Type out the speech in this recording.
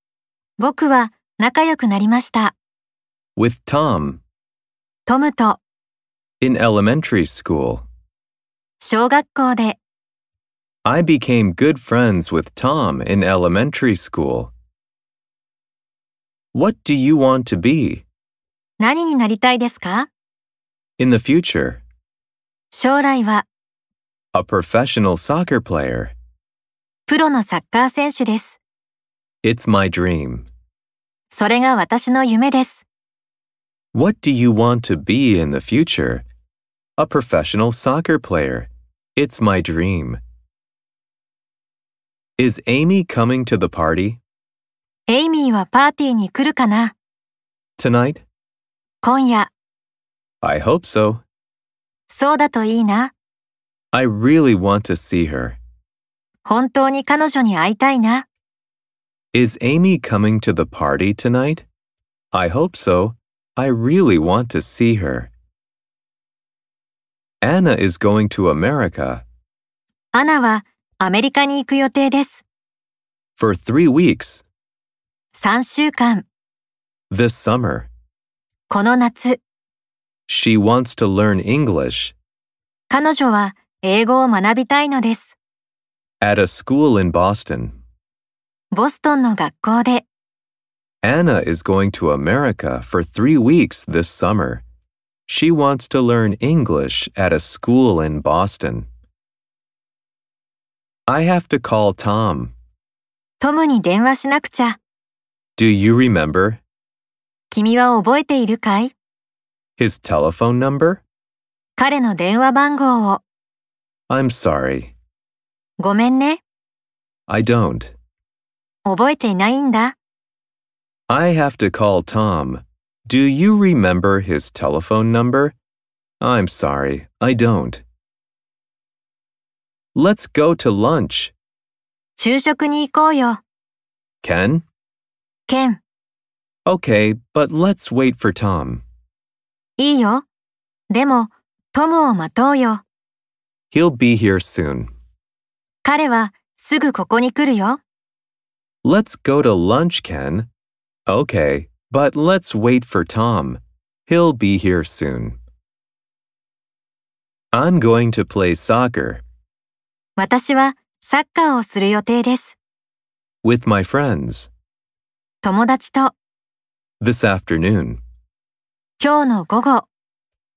僕は仲良くなりました。 with Tom トムと in elementary school. 小学校で I became good friends with Tom in elementary school. What do you want to be 何になりたいですか in the future? 将来は A professional soccer player. プロのサッカー選手です。 It's my dream. それが私の夢です。 What do you want to be in the future? A professional soccer player. It's my dream. Is Amy coming to the party エイミーはパーティーに来るかな tonight? 今夜、 I hope so. そうだといいな。 I really want to see her. 本当に彼女に会いたいな。 Is Amy coming to the party tonight? I hope so. I really want to see her. Anna is going to America アナはアメリカに行く予定です。 for three weeks 3週間、 this summer. この夏、 She wants to learn English 彼女は英語を学びたいのです。 at a school in Boston. ボストンの学校で Anna is going to America for three weeks this summer. She wants to learn English at a school in Boston. I have to call Tom. トムに電話しなくちゃ。 Do you remember 君は覚えているかい his telephone number? 彼の電話番号を。 I'm sorry, ごめんね。 I don't. 覚えていないんだ。 I have to call Tom. Do you remember his telephone number? I'm sorry, I don't. Let's go to lunch, 昼食に行こうよ。 Ken. ケン、 Okay, but let's wait for Tom. いいよ。でも、トムを待とうよ。 He'll be here soon. 彼はすぐここに来るよ。 Let's go to lunch, Ken. Okay, but let's wait for Tom. He'll be here soon. I'm going to play soccer 私はサッカーをする予定です。 with my friends 友達と this afternoon. 今日の午後、